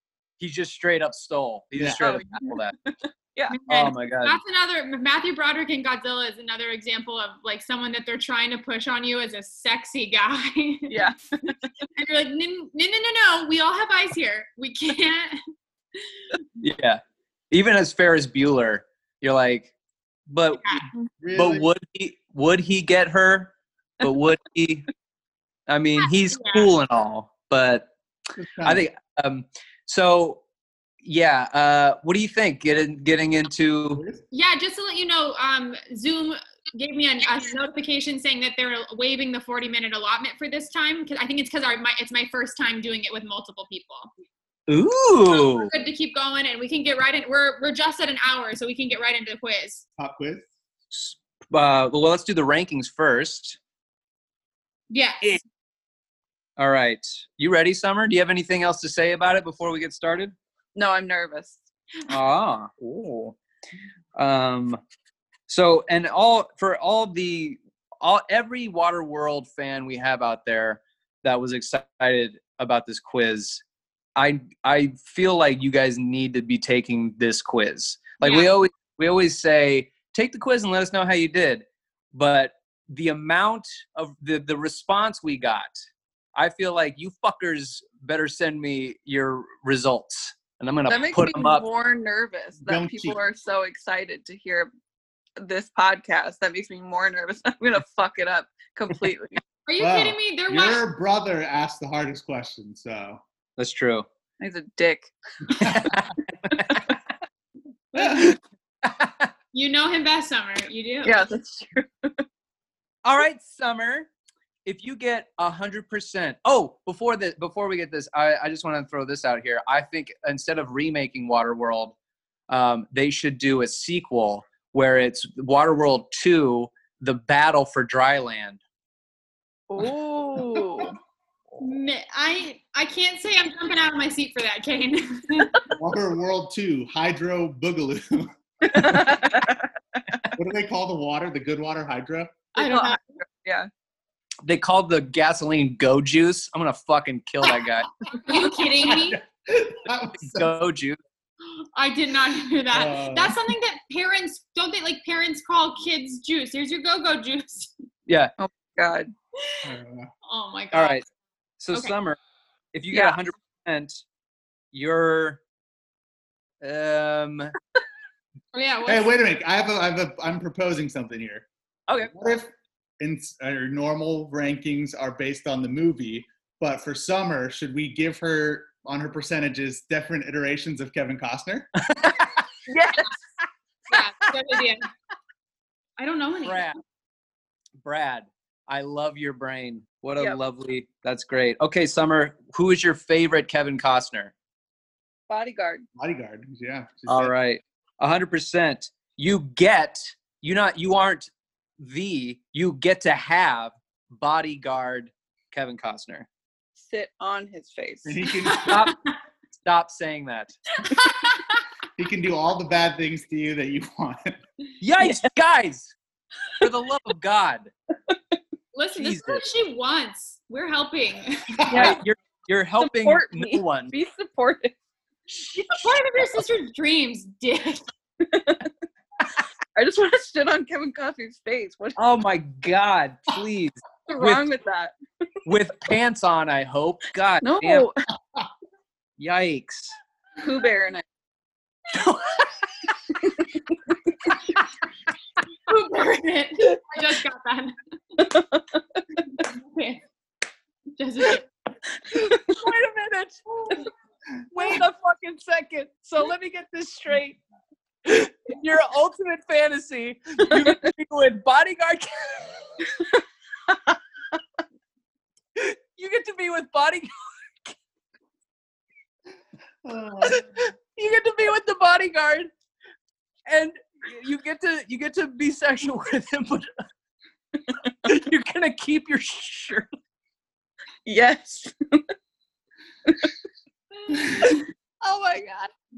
He just straight up stole. He Yeah. just straight Oh, up stole that. And Oh my god. That's another Matthew Broderick and Godzilla is another example of like someone that they're trying to push on you as a sexy guy. and Yeah. you're like, no, no, no, no, no. We all have eyes here. We can't. Yeah. Even as Ferris Bueller, you're like, but Really? but would he would he get her? But would he? I mean, he's Yeah. cool and all, but I think um so yeah, uh what do you think getting getting into think Yeah, just to let you know, um, Zoom gave me an, a notification saying that they're waiving the 40 minute allotment for this time because I think it's because my, it's my first time doing it with multiple people. So Ooh. uh, we're good to keep going, and we can get right in. We're we're just at an hour, so we can get right into the quiz. Pop quiz. Uh, well, let's do the rankings first. Yes. Yeah. All right. You ready, Summer? Do you have anything else to say about it before we get started? No, I'm nervous. Ah, ooh. Um, so and all for all the all every Water World fan we have out there that was excited about this quiz, I I feel like you guys need to be taking this quiz. Like we Yeah. always we always say, take the quiz and let us know how you did. But the amount of the the response we got, I feel like you fuckers better send me your results, and I'm gonna That makes put me them up. more nervous that Don't people cheat. are so excited to hear this podcast. That makes me more nervous. I'm gonna fuck it up completely. Are you Wow. kidding me? There was Your brother asked the hardest question, so That's true. He's a dick. you know him best, Summer. You do. Yeah, that's true. All right, Summer. If you get a hundred percent, oh, before the before we get this, I, I just want to throw this out here. I think instead of remaking Waterworld, um, they should do a sequel where it's Waterworld Two: The Battle for Dryland. Ooh. Mi- I I can't say I'm jumping out of my seat for that, Kane. Water World Two, Hydro Boogaloo. what do they call the water? The good water, Hydro. I don't know. They called the gasoline Go Juice. I'm gonna fucking kill that guy. Are you kidding me? that was so- Go Juice. I did not hear that. Uh. That's something that parents don't they like parents call kids juice. Here's your go-go juice. Yeah. God. uh, Oh my god. All right. So Okay. Summer, if you Yeah. get hundred percent, you're um Oh, yeah, what's- hey, wait a minute. I have a, I have a, I'm proposing something here. Okay. What if in, our normal rankings are based on the movie, but for Summer, should we give her on her percentages different iterations of Kevin Costner? Yes. yeah, good idea. I don't know any. Brad. Brad, I love your brain. What a Yep. lovely. That's great. Okay, Summer, who is your favorite Kevin Costner? Bodyguard. Bodyguard. Yeah. she All said- right. 100%. You get you not you aren't the you get to have bodyguard Kevin Costner. Sit on his face. And he can Stop stop saying that. he can do all the bad things to you that you want. Yikes, guys. For the love of God. Listen, this is what she wants. We're helping. Yeah. Right, You're you're helping Support me. no one. Be supportive. Part of your sister's dreams, dick. I just want to shit on Kevin Costner's face. What's Oh my god, please. wrong with that? With pants on, I hope. God No. damn Yikes. Pooh Bear and I. Who burned it? I just got that. Okay. Just a- Wait a minute. Wait a fucking second. So let me get this straight. Your ultimate fantasy. You with bodyguard. you get to be with bodyguard. You get to be with the bodyguard, and you get to you get to be sexual with him. But you're gonna keep your shirt. Yes. Oh my god!